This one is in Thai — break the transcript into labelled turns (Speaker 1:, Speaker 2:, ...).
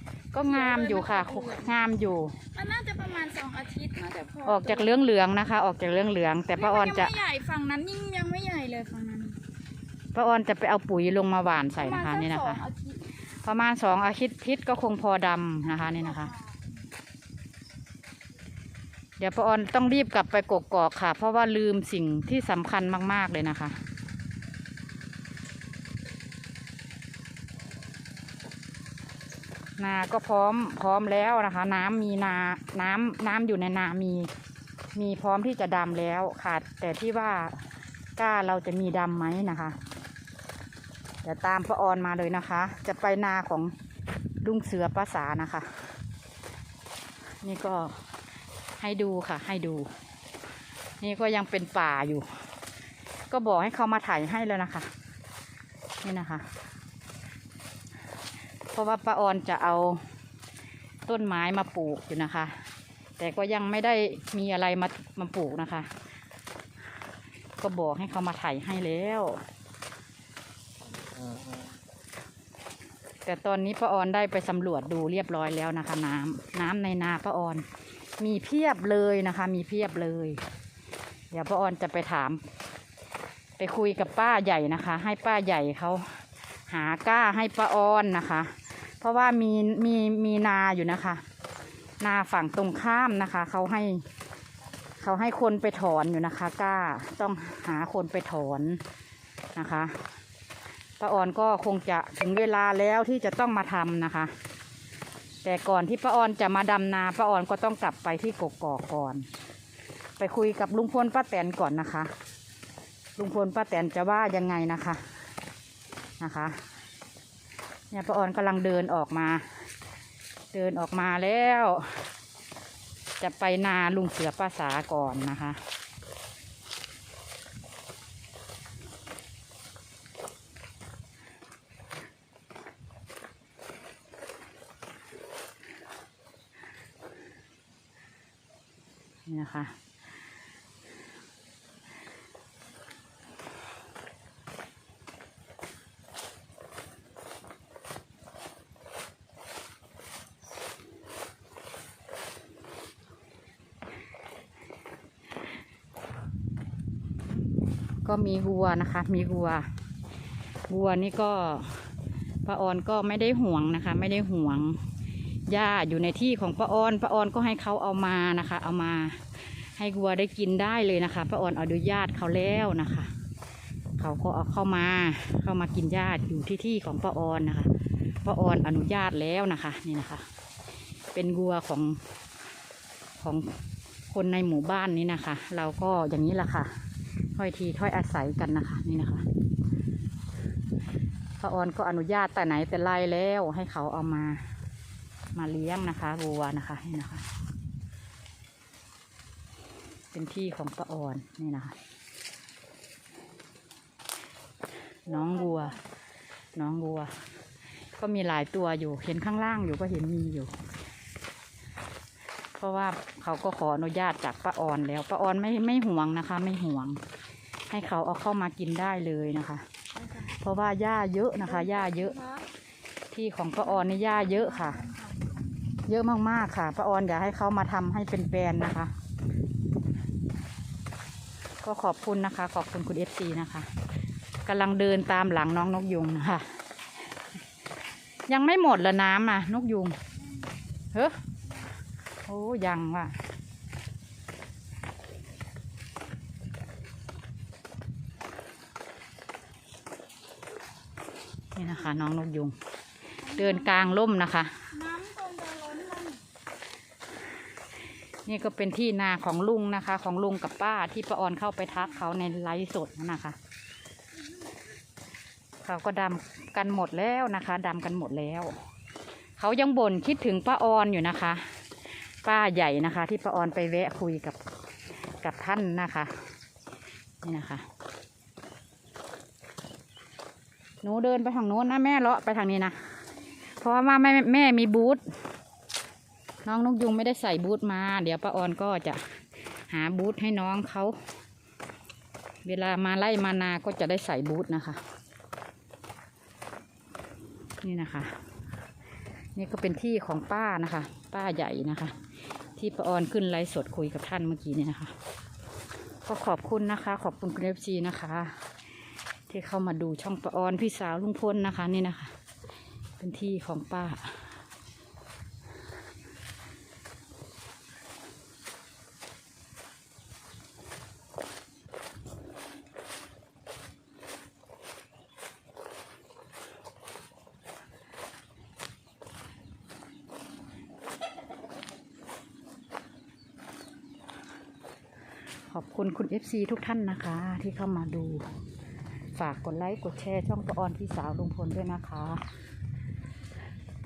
Speaker 1: ก็งามอยู่ค่ะงามอยู่
Speaker 2: มันน่าจะประมาณสองอาทิตย์นะแต่พอ
Speaker 1: ออกจากเหลืองเหลืองๆนะคะ ออกจากเหลืองเหลืองๆแต่ป้าออนจะ
Speaker 2: ยังไม่ใหญ่ฝั่งนั้นยิ่งยังไม่ใหญ่เลยฝั่งนั้น
Speaker 1: ป้าออนจะไปเอาปุ๋ยลงมาหว่านใส่นะคะ
Speaker 2: ปรมาณ
Speaker 1: นี่
Speaker 2: สัก
Speaker 1: นะคะ
Speaker 2: สองอาทิตย์
Speaker 1: ประมาณสองอาทิตย์ทิศก็คงพอดำนะคะนี่นะคะ เดี๋ยวป้าออนต้องรีบกลับไปกกอกค่ะ เพราะว่าลืมสิ่งที่สำคัญมาก ๆ เลยนะคะ นาก็พร้อมพร้อมแล้วนะคะ น้ำมีนาน้ำน้ำอยู่ในนามีมีพร้อมที่จะดำแล้วขาดแต่ที่ว่ากล้าเราจะมีดำไหมนะคะเดี๋ยวตามป้าออนมาเลยนะคะ จะไปนาของลุงเสือป้าสานะคะ นี่ก็ ให้ดูค่ะ ให้ดู นี่ก็ยังเป็นป่าอยู่ ก็บอกให้เขามาถ่ายให้แล้วนะคะ นี่นะคะ เพราะว่าป้าออนจะเอาต้นไม้มาปลูกอยู่นะคะ แต่ก็ยังไม่ได้มีอะไรมามาปลูกนะคะ ก็บอกให้เขามาถ่ายให้แล้วแต่ตอนนี้ป้าออนได้ไปสำรวจดูเรียบร้อยแล้วนะคะ น้ำน้ำในนาป้าออน มีเพียบเลยนะคะ มีเพียบเลย เดี๋ยวป้าออนจะไปถาม ไปคุยกับป้าใหญ่นะคะ ให้ป้าใหญ่เขาหาก้าให้ป้าออนนะคะ เพราะว่ามีมีมีนาอยู่นะคะ นาฝั่งตรงข้ามนะคะเขาให้เขาให้คนไปถอนอยู่นะคะ ก้าต้องหาคนไปถอนนะคะป้าออนก็คงจะถึงเวลาแล้วที่จะต้องมาทำนะคะ แต่ก่อนที่ป้าออนจะมาดำนาป้าออนก็ต้องกลับไปที่กกอกก่อน ไปคุยกับลุงพลป้าแตนก่อนนะคะ ลุงพลป้าแตนจะว่ายังไงนะคะนะคะเนี่ยป้าออนกำลังเดินออกมา เดินออกมาแล้ว จะไปนาลุงเสือป้าสาก่อนนะคะ นี่นะคะก็มีวัวนะคะ มีวัว วัวนี่ก็ป้าออนก็ไม่ได้ห่วงนะคะ ไม่ได้ห่วง หญ้าอยู่ในที่ของป้าออนป้าออนก็ให้เขาเอามานะคะ เอามาให้วัวได้กินได้เลยนะคะป้าออนอนุญาตเขาแล้วนะคะ เขาก็เอาเข้ามาเข้ามากินหญ้าอยู่ที่ที่ของป้าออนนะคะป้าออนอนุญาตแล้วนะคะนี่นะคะ เป็นวัวของของคนในหมู่บ้านนี้นะคะ เราก็อย่างนี้แหละค่ะถ้อยทีถ้อยอาศัยกันนะคะ นี่นะคะพระออนก็อนุญาตแต่ไหนแต่ไรแล้วให้เขาเอามา มาเลี้ยงนะคะวัวนะคะนี่นะคะ เป็นที่ของป้าออนนี่นะคะ น้องวัว น้องวัว ก็มีหลายตัวอยู่เห็นข้างล่างอยู่ก็เห็นมีอยู่ เพราะว่าเขาก็ขออนุญาตจากป้าออนแล้วป้าออนไม่ไม่ห่วงนะคะ ไม่ห่วง ให้เขาเอาเข้ามากินได้เลยนะคะ เพราะว่าหญ้าเยอะนะคะหญ้าเยอะที่ของป้าออนนี่หญ้าเยอะค่ะ เยอะมากๆค่ะป้าออนอยากให้เขามาทำให้เป็นแปลนนะคะ ก็ขอบคุณนะคะ ขอบคุณคุณเอฟซีนะคะกำลังเดินตามหลังน้องนกยุงนะคะยังไม่หมดละน้ำนะนกยุงเฮ้อโอ้ยังว่ะนี่นะคะ น้องนกยุง เดินกลางร่มนะคะ
Speaker 2: น้ำคงจะล้นมัน
Speaker 1: นี่ก็เป็นที่นาของลุงนะคะ ของลุงกับป้าที่ป้าออนเข้าไปทักเขาในไลฟ์สดนั่นนะคะ เขาก็ดำกันหมดแล้วนะคะดำกันหมดแล้ว เขายังบ่นคิดถึงป้าออนอยู่นะคะ ป้าใหญ่นะคะ ที่ป้าออนไปแวะคุยกับกับท่านนะคะนี่นะคะหนูเดินไปทางโน้นนะแม่เลาะไปทางนี้นะเพราะว่าแม่แม่มีบูธ น้องนกยุงไม่ได้ใส่บูทมา เดี๋ยวป้าออนก็จะหาบูทให้น้องเขา เวลามาไล่มานาก็จะได้ใส่บูทนะคะ นี่นะคะ นี่ก็เป็นที่ของป้านะคะ ป้าใหญ่นะคะ ที่ป้าออนขึ้นไลฟ์สดคุยกับท่านเมื่อกี้นี่นะคะ ก็ขอบคุณนะคะ ขอบคุณคุณเอฟซีนะคะ ที่เข้ามาดูช่องป้าออนพี่สาวลุงพลนะคะ นี่นะคะ เป็นที่ของป้า ขอบคุณคุณ FC ทุกท่านนะคะ ที่เข้ามาดู ฝากกดไลค์กดแชร์ช่องประออนพี่สาวลุงพลด้วยนะคะ